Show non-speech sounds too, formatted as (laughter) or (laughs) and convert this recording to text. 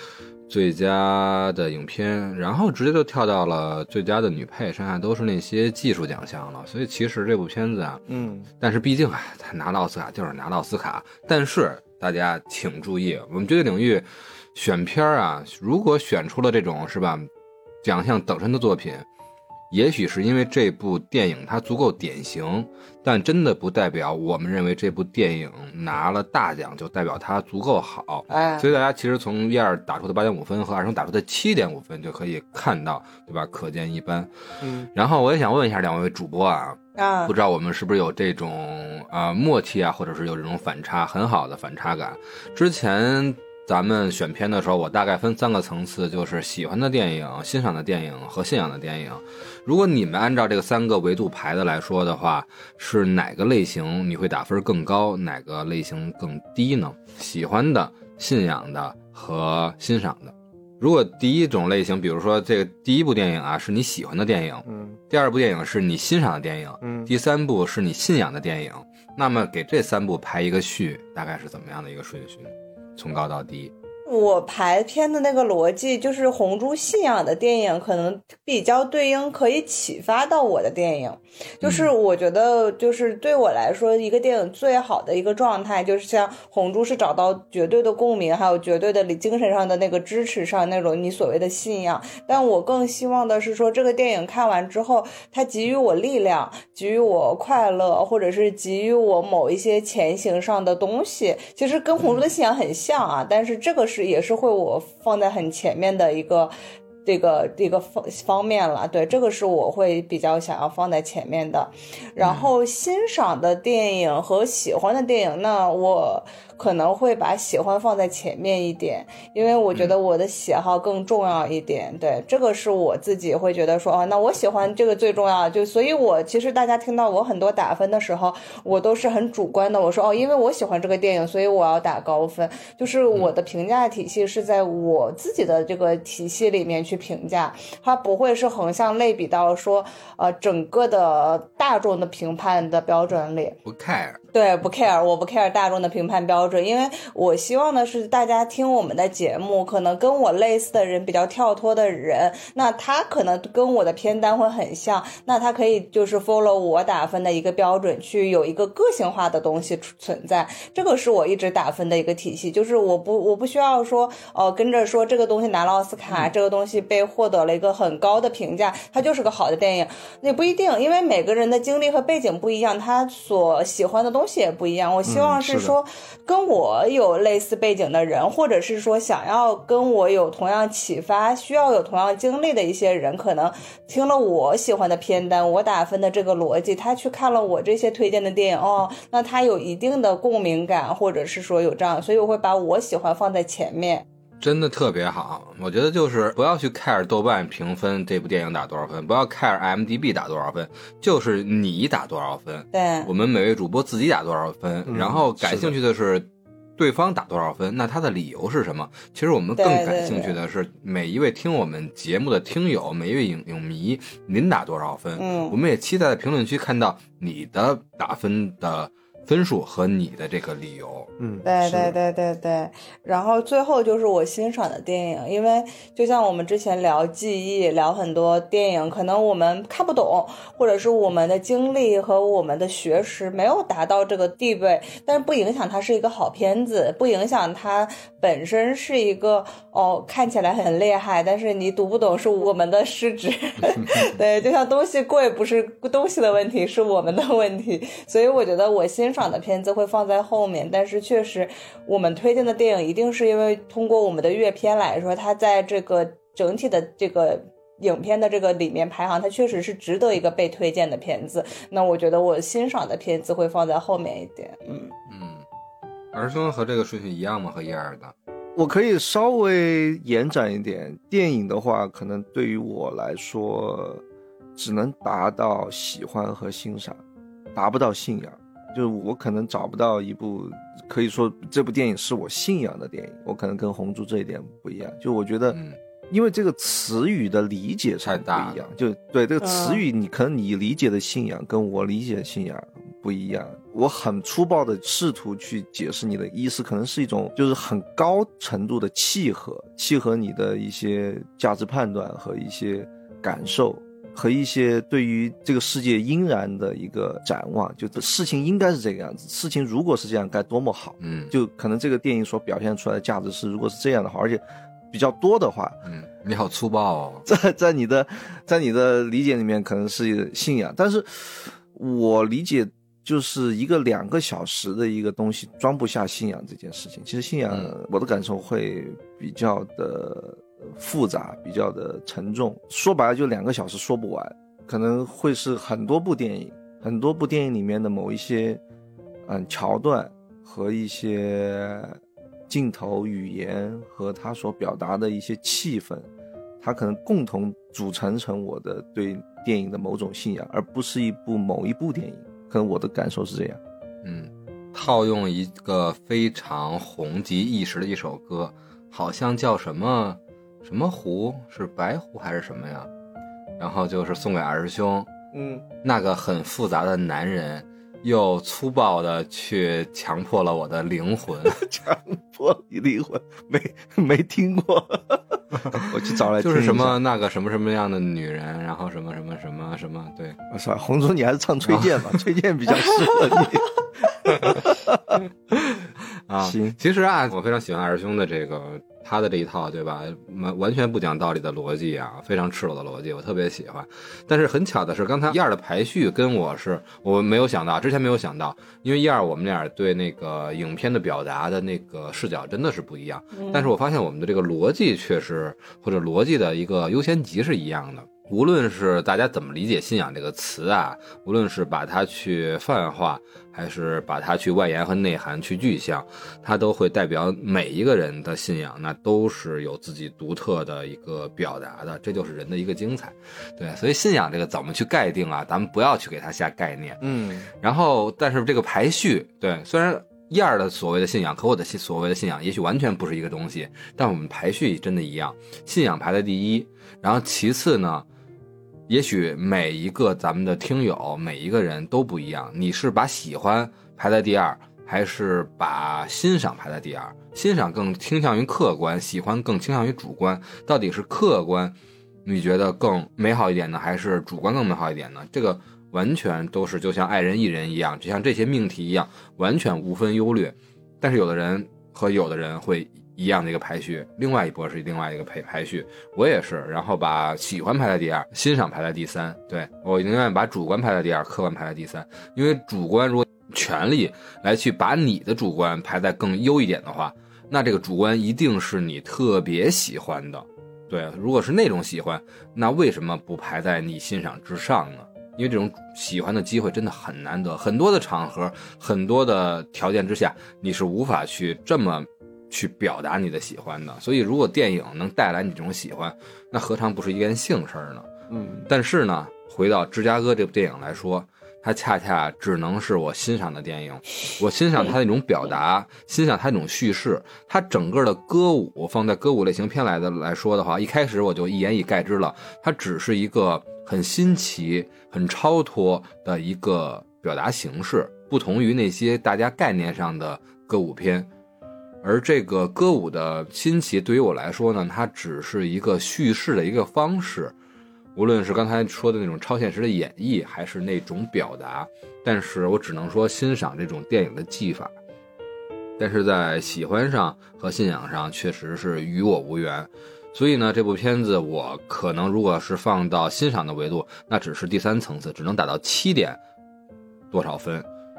最佳的影片，然后直接就跳到了最佳的女配，剩下都是那些技术奖项了。所以其实这部片子啊，嗯，但是毕竟啊，他拿到奥斯卡就是拿到奥斯卡。但是大家请注意，我们绝对领域选片儿啊，如果选出了这种是吧奖项等身的作品，也许是因为这部电影它足够典型，但真的不代表我们认为这部电影拿了大奖就代表它足够好。哎，所以大家其实从一二打出的八点五分和二声打出的七点五分就可以看到，对吧？可见一斑。嗯，然后我也想问一下两位主播啊，啊不，知道我们是不是有这种啊、呃默契啊，或者是有这种反差很好的反差感。之前咱们选片的时候，我大概分三个层次，就是喜欢的电影、欣赏的电影和信仰的电影。如果你们按照这个三个维度排的来说的话，是哪个类型你会打分更高，哪个类型更低呢？喜欢的、信仰的和欣赏的。如果第一种类型，比如说这个第一部电影啊，是你喜欢的电影，嗯第二部电影是你欣赏的电影，嗯第三部是你信仰的电影，那么给这三部排一个序，大概是怎么样的一个顺序？从高到低，我排片的那个逻辑就是红猪信仰的电影，可能比较对应可以启发到我的电影。就是我觉得，就是对我来说，一个电影最好的一个状态，就是像红猪是找到绝对的共鸣，还有绝对的精神上的那个支持上那种你所谓的信仰。但我更希望的是说，这个电影看完之后，它给予我力量，给予我快乐，或者是给予我某一些前行上的东西。其实跟红猪的信仰很像啊，但是这个是也是会我放在很前面的一个。这个这个方方面了，对，这个是我会比较想要放在前面的。然后欣赏的电影和喜欢的电影，那我可能会把喜欢放在前面一点，因为我觉得我的喜好更重要一点。对，这个是我自己会觉得说，哦，那我喜欢这个最重要。就所以，我其实大家听到我很多打分的时候，我都是很主观的。我说，哦，因为我喜欢这个电影，所以我要打高分。就是我的评价体系是在我自己的这个体系里面去评价，它不会是横向类比到说，呃，整个的大众的评判的标准里。不 care。对，不 care，我不 care 大众的评判标准，因为我希望的是大家听我们的节目，可能跟我类似的人，比较跳脱的人，那他可能跟我的片单会很像，那他可以就是 follow 我打分的一个标准，去有一个个性化的东西存在，这个是我一直打分的一个体系，就是我不我不需要说，呃，跟着说这个东西拿了奥斯卡，这个东西被获得了一个很高的评价，它就是个好的电影，那不一定，因为每个人的经历和背景不一样，他所喜欢的东西也不一样。我希望是说，跟我有类似背景的人，或者是说想要跟我有同样启发、需要有同样经历的一些人，可能听了我喜欢的片单，我打分的这个逻辑，他去看了我这些推荐的电影，哦，那他有一定的共鸣感，或者是说有这样，所以我会把我喜欢放在前面。真的特别好，我觉得就是不要去 care 豆瓣评分这部电影打多少分，不要 care IMDB 打多少分，就是你打多少分，对我们每位主播自己打多少分，嗯然后感兴趣的是对方打多少分，那他的理由是什么？其实我们更感兴趣的是每一位听我们节目的听友，每一位影影迷，您打多少分？嗯我们也期待在评论区看到你的打分的分数和你的这个理由。嗯，对对对对对，然后最后就是我欣赏的电影，因为就像我们之前聊记忆，聊很多电影，可能我们看不懂，或者是我们的经历和我们的学识没有达到这个地位，但是不影响它是一个好片子，不影响它本身是一个哦看起来很厉害，但是你读不懂是我们的失职。(laughs) 对，就像东西贵不是东西的问题，是我们的问题，所以我觉得我欣赏的片子会放在后面，但是确实我们推荐的电影一定是因为通过我们的阅片来说，它在这个整体的这个。影片的这个里面排行，它确实是值得一个被推荐的片子。那我觉得我欣赏的片子会放在后面一点。嗯，嗯，儿孙和这个顺序一样吗？和一二的？我可以稍微延展一点，电影的话，可能对于我来说，只能达到喜欢和欣赏，达不到信仰。就是我可能找不到一部可以说这部电影是我信仰的电影，我可能跟红猪这一点不一样。就我觉得，嗯因为这个词语的理解上不太大一样，就对这个词语，你可能你理解的信仰跟我理解的信仰不一样。我很粗暴的试图去解释你的意思，可能是一种就是很高程度的契合，契合你的一些价值判断和一些感受。和一些对于这个世界应然的一个展望，就事情应该是这个样子，事情如果是这样该多么好。嗯，就可能这个电影所表现出来的价值是，如果是这样的话，而且比较多的话，嗯，你好粗暴哦。在 (laughs) 在你的在你的理解里面可能是信仰，但是我理解就是一个两个小时的一个东西装不下信仰这件事情。其实信仰嗯我的感受会比较的复杂，比较的沉重。说白了就两个小时说不完，可能会是很多部电影，很多部电影里面的某一些嗯桥段和一些镜头语言和他所表达的一些气氛。它可能共同组成成我的对电影的某种信仰，而不是一部某一部电影。可能我的感受是这样。嗯，套用一个非常红极一时的一首歌，好像叫什么什么湖，是白湖还是什么呀？然后就是送给二师兄，嗯，那个很复杂的男人，又粗暴的去强迫了我的灵魂。(laughs) 强迫你灵魂没没听过，(laughs) 我去找来听一下。就是什么那个什么什么样的女人，然后什么什么什么什么，对，我操，红烛你还是唱崔健吧，崔健比较适合你。(laughs) 啊，(laughs) 行。其实啊，我非常喜欢二师兄的这个他的这一套，对吧？完完全不讲道理的逻辑啊，非常赤裸的逻辑，我特别喜欢。但是很巧的是，刚才一二的排序跟我是我没有想到，之前没有想到，因为一二我们俩对那个影片的表达的那个视角真的是不一样。但是我发现我们的这个逻辑确实或者逻辑的一个优先级是一样的。无论是大家怎么理解“信仰”这个词啊，无论是把它去泛化，还是把它去外延和内涵、去具象，它都会代表每一个人的信仰，那都是有自己独特的一个表达的，这就是人的一个精彩。对，所以信仰这个怎么去概定啊？咱们不要去给它下概念。嗯然后，但是这个排序，对，虽然一二的所谓的信仰和我的信所谓的信仰也许完全不是一个东西，但我们排序真的一样，信仰排在第一，然后其次呢，也许每一个咱们的听友每一个人都不一样，你是把喜欢排在第二，还是把欣赏排在第二？欣赏更倾向于客观，喜欢更倾向于主观，到底是客观？你觉得更美好一点呢，还是主观更美好一点呢？这个完全都是就像爱人一人一样，就像这些命题一样，完全无分优劣。但是有的人和有的人会一样的一个排序，另外一波是另外一个排排序。我也是，然后把喜欢排在第二，欣赏排在第三。对我宁愿把主观排在第二，客观排在第三，因为主观如果全力来去把你的主观排在更优一点的话，那这个主观一定是你特别喜欢的。对，如果是那种喜欢，那为什么不排在你欣赏之上呢？因为这种喜欢的机会真的很难得，很多的场合，很多的条件之下，你是无法去这么去表达你的喜欢的。所以，如果电影能带来你这种喜欢，那何尝不是一件幸事儿呢？嗯但是呢，回到《芝加哥》这部电影来说，它恰恰只能是我欣赏的电影。我欣赏它那种表达，欣赏它那种叙事。它整个的歌舞放在歌舞类型片来的来说的话，一开始我就一言以概之了，它只是一个很新奇、很超脱的一个表达形式，不同于那些大家概念上的歌舞片。而这个歌舞的新奇，对于我来说呢，它只是一个叙事的一个方式。无论是刚才说的那种超现实的演绎，还是那种表达，但是我只能说欣赏这种电影的技法。但是在喜欢上和信仰上，确实是与我无缘。所以呢，这部片子我可能如果是放到欣赏的维度，那只是第三层次，只能打到七点多少分。